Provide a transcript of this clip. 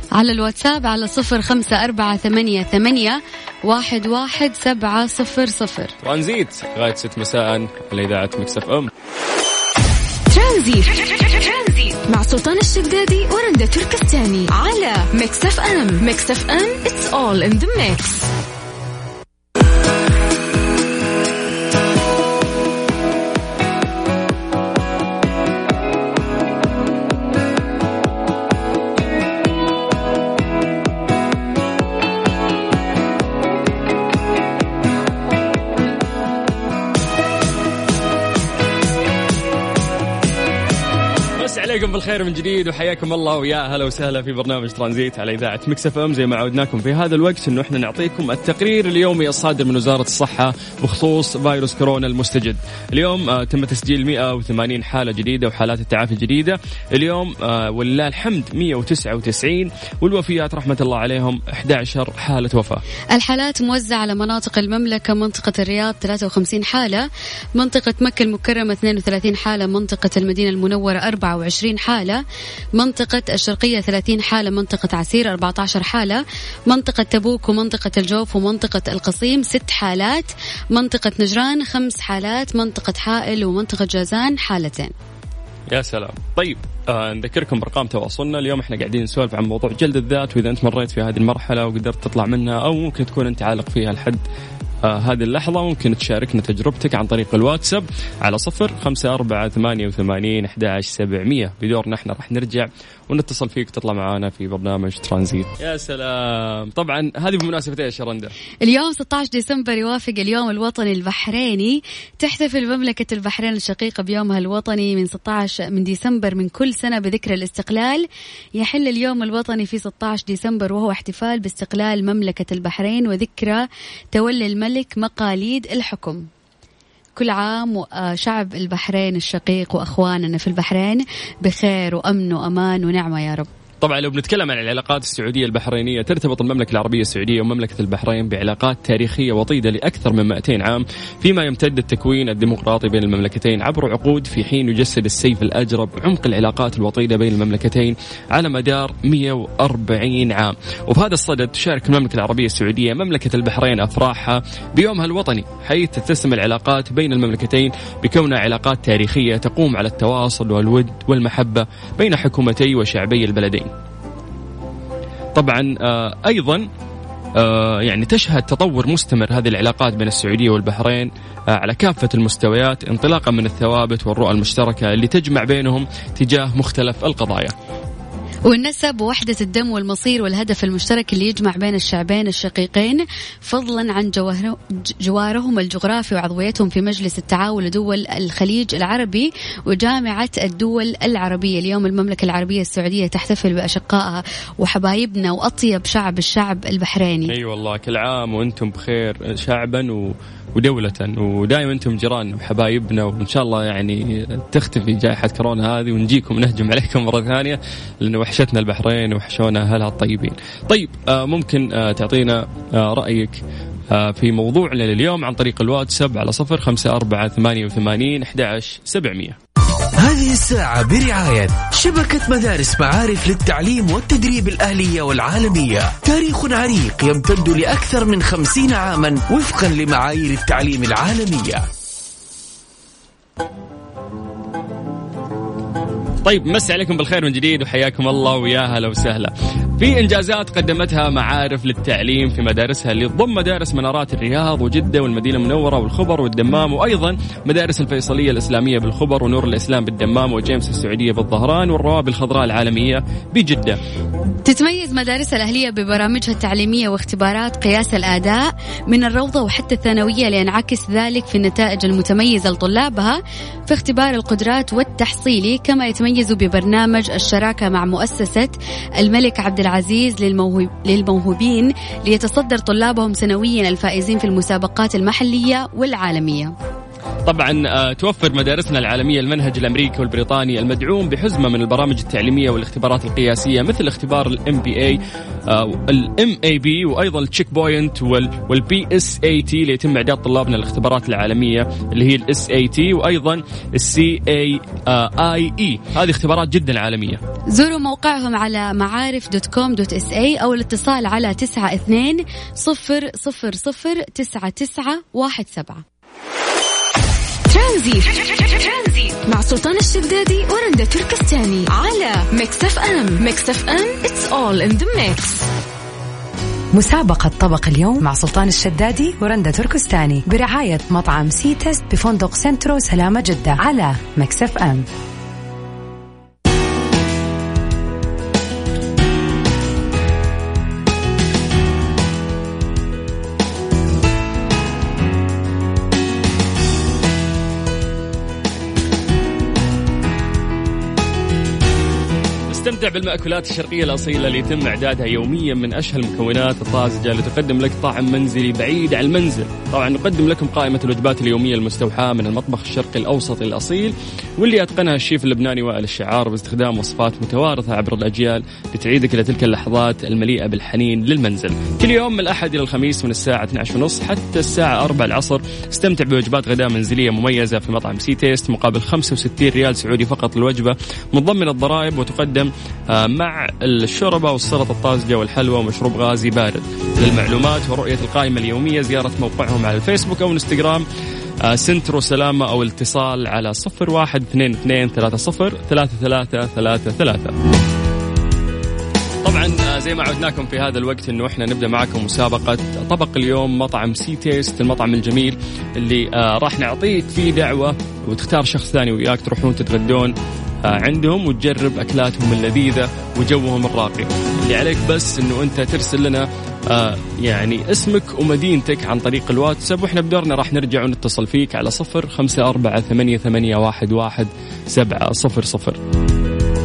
على الواتساب على صفر خمسة أربعة ثمانية, ثمانية واحد, واحد سبعة صفر صفر. ترانزيت لغاية ست مساء على إذاعة مكسف أم. ترانزيت. مع سلطان الشدادي ورندا تركستاني على ميكس اف ام. ميكس اف ام it's all in the mix. بالخير من جديد وحياكم الله ويا هلا وسهلا في برنامج ترانزيت على إذاعة مكس إف إم زي ما عودناكم في هذا الوقت إنه إحنا نعطيكم التقرير اليومي الصادر من وزارة الصحة بخصوص فيروس كورونا المستجد. اليوم آه تم تسجيل 180 حالة جديدة وحالات التعافي جديدة. اليوم آه ولله الحمد 199 والوفيات رحمة الله عليهم 11 حالة وفاة. الحالات موزعة على مناطق المملكة منطقة الرياض 53 حالة، منطقة مكة المكرمة 32 حالة، منطقة المدينة المنورة 24 20 حالة. منطقة الشرقية 30 حالة منطقة عسير 14 حالة منطقة تبوك ومنطقة الجوف ومنطقة القصيم 6 حالات منطقة نجران 5 حالات منطقة حائل ومنطقة جازان حالتين. يا سلام. طيب آه نذكركم بأرقام تواصلنا. اليوم إحنا قاعدين نسولف عن موضوع جلد الذات وإذا أنت مريت في هذه المرحلة وقدرت تطلع منها أو ممكن تكون أنت عالق فيها لحد آه هذه اللحظة ممكن تشاركنا تجربتك عن طريق الواتساب على صفر خمسة أربعة ثمانية وثمانين أحداش سبعمية. بدورنا إحنا راح نرجع ونتصل فيك تطلع معنا في برنامج ترانزيت. يا سلام. طبعا هذه بمناسبة إيش يا رندا؟ اليوم 16 ديسمبر يوافق اليوم الوطني البحريني. تحتفل مملكة البحرين الشقيقة بيومها الوطني من 16 من ديسمبر من كل سنة بذكرى الاستقلال. يحل اليوم الوطني في 16 ديسمبر وهو احتفال باستقلال مملكة البحرين وذكرى تولي الملك مقاليد الحكم. كل عام وشعب البحرين الشقيق وأخواننا في البحرين بخير وأمن وأمان ونعمة يا رب. طبعا لو بنتكلم عن العلاقات السعودية البحرينية ترتبط المملكة العربية السعودية ومملكة البحرين بعلاقات تاريخية وطيدة لأكثر من 200 عام فيما يمتد التكوين الديمقراطي بين المملكتين عبر عقود في حين يجسد السيف الأجرب عمق العلاقات الوطيدة بين المملكتين على مدار 140 عام. وفي هذا الصدد تشارك المملكة العربية السعودية مملكة البحرين أفراحها بيومها الوطني حيث تتسم العلاقات بين المملكتين بكونها علاقات تاريخية تقوم على التواصل والود والمحبة بين حكومتي وشعبي البلدين. طبعا آه، أيضا آه، يعني تشهد تطور مستمر هذه العلاقات بين السعودية والبحرين آه، على كافة المستويات انطلاقا من الثوابت والرؤى المشتركة اللي تجمع بينهم تجاه مختلف القضايا. والنسب ووحدة الدم والمصير والهدف المشترك اللي يجمع بين الشعبين الشقيقين فضلا عن جوارهم الجغرافي وعضويتهم في مجلس التعاون لدول الخليج العربي وجامعة الدول العربية. اليوم المملكة العربية السعودية تحتفل بأشقائها وحبايبنا وأطيب شعب الشعب البحريني. أي أيوة والله كل عام وأنتم بخير شعبا و ودولة ودائما أنتم جيراننا وحبايبنا وإن شاء الله يعني تختفي جائحة كورونا هذه ونجيكم نهجم عليكم مرة ثانية لأنه وحشتنا البحرين وحشونا أهلها الطيبين. طيب آه ممكن آه تعطينا آه رأيك في موضوعنا لليوم عن طريق الواتساب على صفر خمسة أربعة ثمانية وثمانين أحد سبعمية هذه الساعة برعاية شبكة مدارس معارف للتعليم والتدريب الأهلية والعالمية تاريخ عريق يمتد لأكثر من خمسين عاما وفقا لمعايير التعليم العالمية طيب مسي عليكم بالخير من جديد وحياكم الله ويا هلا وسهلا. في إنجازات قدمتها معارف للتعليم في مدارسها اللي تضم مدارس منارات الرياض وجدة والمدينة المنورة والخبر والدمام وأيضا مدارس الفيصلية الإسلامية بالخبر ونور الإسلام بالدمام وجيمس السعودية بالظهران والروابي الخضراء العالمية بجدة. تتميز مدارس الأهلية ببرامجها التعليمية واختبارات قياس الأداء من الروضة وحتى الثانوية لينعكس ذلك في النتائج المتميزة لطلابها في اختبار القدرات والتحصيلي كما يتميز ببرنامج الشراكة مع مؤسسة الملك عبد العزيز للموهوب للموهوبين ليتصدر طلابهم سنويا الفائزين في المسابقات المحلية والعالمية. طبعا آه، توفر مدارسنا العالمية المنهج الأمريكي والبريطاني المدعوم بحزمة من البرامج التعليمية والاختبارات القياسية مثل اختبار الام بي اي الام اي بي وأيضا التشيك بوينت والبي اس اي تي اللي يتم إعداد طلابنا الاختبارات العالمية اللي هي الاس اي تي وأيضا السي اي اي اي هذه اختبارات جدا عالمية. زوروا موقعهم على معارف دوت كوم دوت اس اي أو الاتصال على تسعة اثنين صفر صفر صفر تسعة تسعة واحد سبعة. ترانزي. مع سلطان الشدادي ورندا تركستاني على ميكس اف ام ميكس اف ام اتس اول ان ذا ميكس مسابقة طبق اليوم مع سلطان الشدادي ورندا تركستاني برعاية مطعم سي تيست بفندق سنترو سلامة جدة على مكسف أم استمتع بالمأكولات الشرقية الأصيلة اللي يتم إعدادها يوميا من أشهى المكونات الطازجة اللي تقدم لك طعم منزلي بعيد عن المنزل. طبعا نقدم لكم قائمة الوجبات اليومية المستوحاة من المطبخ الشرقي الأوسطي الأصيل واللي أتقنها الشيف اللبناني وائل الشعار باستخدام وصفات متوارثة عبر الأجيال لتعيدك إلى تلك اللحظات المليئة بالحنين للمنزل. كل يوم من الأحد إلى الخميس من الساعة 12:30 حتى الساعة 4 العصر استمتع بوجبات غداء منزلية مميزة في مطعم سي تيست مقابل 65 ريال سعودي فقط الوجبة مضمن الضرائب وتقدم مع الشوربة والسلطة الطازجة والحلوى ومشروب غازي بارد. للمعلومات ورؤية القائمة اليومية زيارة موقعهم على الفيسبوك أو الإنستغرام آه، سنترو سلامة أو الاتصال على صفر واحد اثنين اثنين ثلاثة صفر ثلاثة ثلاثة ثلاثة ثلاثة. طبعا آه، زي ما عودناكم في هذا الوقت إنه إحنا نبدأ معكم مسابقة طبق اليوم مطعم سي تيست المطعم الجميل اللي راح نعطيك فيه دعوة وتختار شخص ثاني وياك تروحون تتغدون. آه، عندهم وتجرب أكلاتهم اللذيذة وجوهم الراقي. اللي عليك بس إنه أنت ترسل لنا آه يعني اسمك ومدينتك عن طريق الواتساب وإحنا بدورنا راح نرجع ونتصل فيك على صفر خمسة أربعة ثمانية, ثمانية واحد, واحد سبعة صفر صفر.